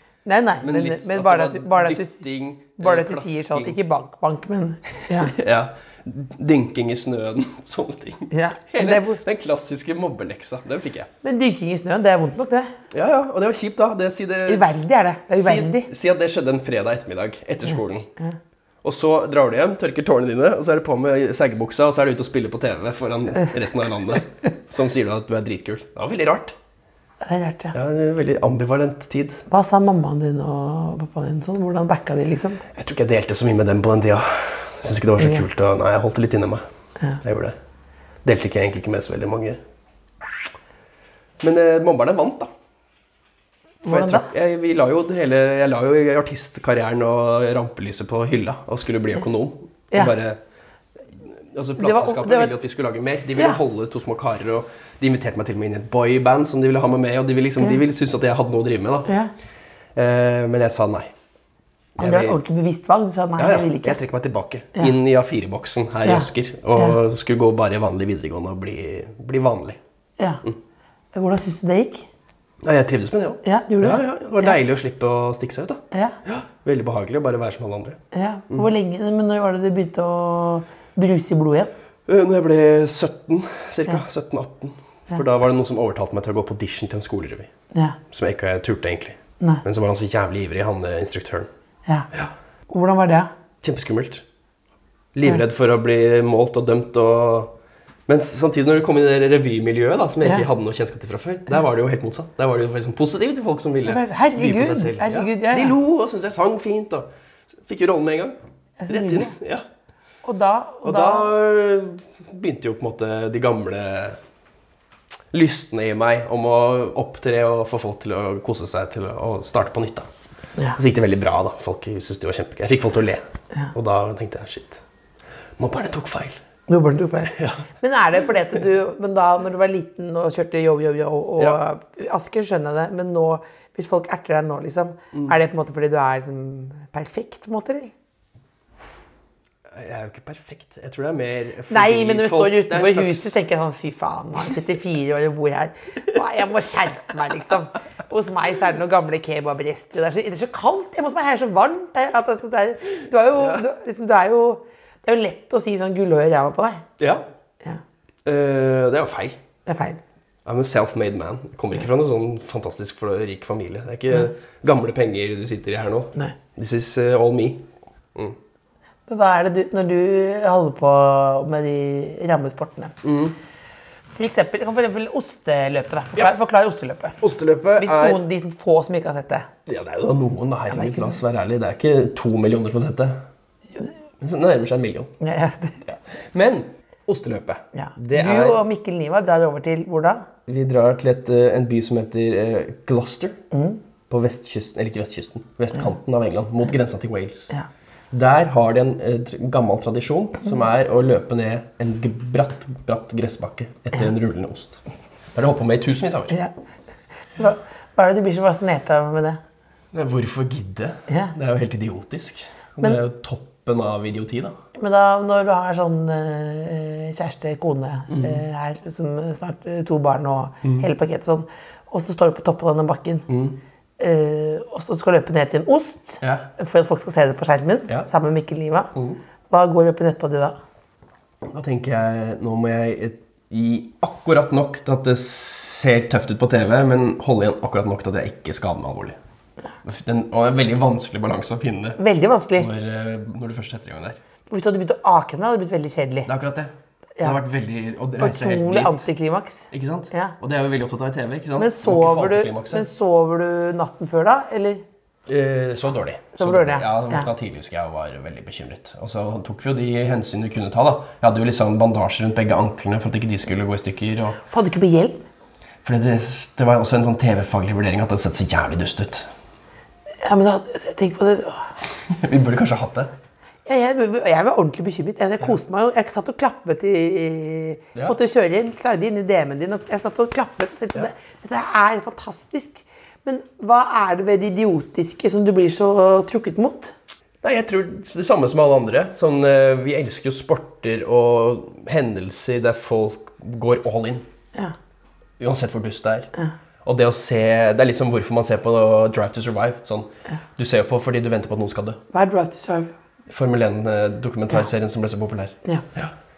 Nei, nei, men, men, litt at bare, det at du, var bare, at du, dytting, bare at eh, du sier sånn plasking. Ikke bank, bank, men ja. Ja. Dynking i snøen, sånne ting. Ja, men det Hele er hvor- den klassiske mobbeleksa. Den fikk jeg. Men dynking i snøen, det er vondt nok, det. Ja, ja, Og det var kjipt, da. Det, si det, Uverdig er det. Det er uverdig. Si, si at det skjedde en fredag ettermiddag etter skolen. Og så drar du hjem, tørker tårene dine, og så er det på med seggebuksa, og så er du ute og spiller på TV foran resten av landet, som sier du at du er dritkul. Det var veldig rart. Det er rart, ja. Ja, det er en veldig ambivalent tid. Hva sa mammaen din og pappaen din sånn? Hvordan backa de, liksom? Jeg tror ikke jeg delte så mye med dem på den tida. Jeg synes ikke det var så Ja. kult. Og, nei, jeg holdt det litt inni meg. Jeg gjorde det. Delte ikke egentlig ikke med så veldig mange. Men eh, mobberne vant, da. For jeg, Hvordan da? trakk- jeg, vi la jo det hele, jeg la jo artistkarrieren og rampelyset på hylla og skulle bli økonom. Ja. Og bare, altså var- Plateselskapet det var- ville jo at vi skulle lage mer. De ville Ja. holde to små karer. og De inviterte meg til og med inn i et boyband som de ville ha meg med i. og De ville, liksom, de ville synes at jeg hadde noe å drive med. da. Ja. Eh, men jeg sa nei. Men det var vil- et ordentlig bevisst valg. Du sa nei, ja, ja. jeg vil ikke. Jeg trekker meg tilbake. Ja. Inn i A4-boksen her Ja. i Asker. Og skulle gå bare i vanlig videregående og bli, bli vanlig. Ja. Hvordan syns du det gikk? Ja, jeg trivdes med det òg. Ja, du gjorde ja, det? ja, det var Ja. deilig å slippe å stikke seg ut. da. Ja. Veldig behagelig å bare være som alle andre. ja. Hvor lenge, men når var det det begynte å bruse i blodet igjen? Eh, Når jeg ble 17, ca. 17-18, for da var det noen som overtalte meg til å gå på audition til en skolerevy. Ja. Som jeg ikke turte, egentlig. Nei. Men så var han så jævlig ivrig, han eh, instruktøren. ja. Hvordan var det? Kjempeskummelt. Livredd for å bli målt og dømt og Men samtidig, når du kom inn i det revymiljøet, da, som jeg ikke Ja. hadde noe kjennskap til fra før, der var det jo helt motsatt. Der var det jo liksom positivt til folk som ville Ja, men herregud, by på seg selv. herregud, ja, ja. De lo og syntes jeg sang fint og Fikk jo rollen med en gang. Jeg synes Rett det inn. gikk. Ja. Og da, Og da begynte jo på en måte de gamle lystene i meg om å opptre og få folk til å kose seg til å starte på nytt. da. Ja. Og Så gikk det veldig bra. da. Folk syntes det var kjempegøy. Jeg fikk folk til å le. Og da tenkte jeg shit. Mobberne tok feil. Du bare tok feil. Men er det fordi at du Men da når du var liten og kjørte yo-yo-yo og Ja. Asker, skjønner jeg det, men nå Mm. hvis folk erter deg nå, liksom, er det på en måte fordi du er liksom, perfekt? på en måte, eller? Jeg er jo ikke perfekt. Jeg tror det er mer fordi Nei, men når du står folk- det er en utenfor slags- huset, tenker jeg sånn Fy faen, jeg er 34 år og bor her. Hva, Jeg må skjerpe meg, liksom. Hos meg så er det noen gamle kebabrester. Det, er så- det er så kaldt hjemme hos meg. Her er det så varmt. Her, at, altså, det, er, du er jo, du, liksom, du er jo, det er jo lett å si sånn gullhår i ræva på deg. Ja. Ja, Eh, det er jo feil. det er feil. I'm a self-made man. Jeg kommer ikke fra noen sånn fantastisk for rik familie. Det er ikke gamle penger du sitter i her nå. Nei. This is eh, all me. Men hva er det du, når du holder på med de rammesportene Mm. For eksempel, for eksempel osteløpet. da. Forklar, forklar osteløpet. Osteløpet Hvis er noen, de som få som ikke har sett det. Ja, det er jo da noen, da. Herregud, la oss være ærlige. Det er ikke to millioner som har sett det. Men så nærmer seg en million. Ja, Ja. Men osteløpet, Ja. det Du er og Mikkel Niva drar over til hvor da? Vi drar til et, eh, en by som heter eh, Gloucester. Mm. På vestkysten, eller ikke vestkysten, vestkanten av England, mot grensa til Wales. Ja. Mm. Der har de en eh, tr- gammel tradisjon som er å løpe ned en g- bratt, bratt gressbakke etter en rullende ost. Det har de holdt på med i tusenvis av år. Ja. Hva, hva er det du blir så fascinert av med det? Nei, Hvorfor gidde? Ja. Det er jo helt idiotisk. Men- det er jo toppen av idioti, da. Men da, når du har sånn eh, kjæreste, kone Mm. eh, her, som snart eh, to barn og hele pakket sånn, og så står du på toppen av denne bakken, eh, og så skal du løpe ned til en ost Mm. Ja. for at folk skal se det på skjermen, Ja. Mm. sammen med Mikkel Niva, hva går opp i nøtta di da? Da tenker jeg nå må jeg et- gi akkurat nok til at det ser tøft ut på TV, men holde igjen akkurat nok til at jeg ikke skader meg alvorlig. Den, og det er en veldig vanskelig balanse å finne Veldig vanskelig. når, eh, når du først setter i gang der. Det Hvis du hadde begynt å ake henne, hadde det blitt veldig kjedelig. er akkurat det. Det Ja. har vært veldig å reise helt Utrolig dit. antiklimaks. Ikke sant? Ja. Og det er vi veldig opptatt av i TV. ikke sant? Men sover, du, Antiklimakset. men sover du natten før da, eller? Eh, så dårlig. Så dårlig, ja. ja. Jeg våkna Ja. tidlig, husker jeg, og var veldig bekymret. Og så tok vi jo de hensyn vi kunne ta, da. Jeg hadde jo liksom bandasje rundt begge anklene for at ikke de skulle gå i stykker. og... For hadde du ikke på hjelm? Fordi det, det var også en sånn TV-faglig vurdering at det sett så jævlig dust ut. Ja, men da, altså, jeg tenker på det. Vi burde kanskje hatt det. Jeg, jeg, jeg var ordentlig bekymret. Altså, jeg koste meg jo. Jeg satt og klappet i, i- Ja. Måtte kjøre inn, klagde inn i DM-en din. Og jeg satt og klappet. Og tenkte, Dette er fantastisk. Men hva er det ved det idiotiske som du blir så trukket mot? Nei, jeg tror det samme som alle andre. Sånn, eh, vi elsker jo sporter og hendelser der folk går all in. Ja. Uansett hvor dust det er. Og det å se Det er litt som hvorfor man ser på Drive to Survive. Sånn. Du ser jo på fordi du venter på at noen skal dø. Hva er drive to serve? Formel 1-dokumentarserien som ble så populær. Ja. Ja.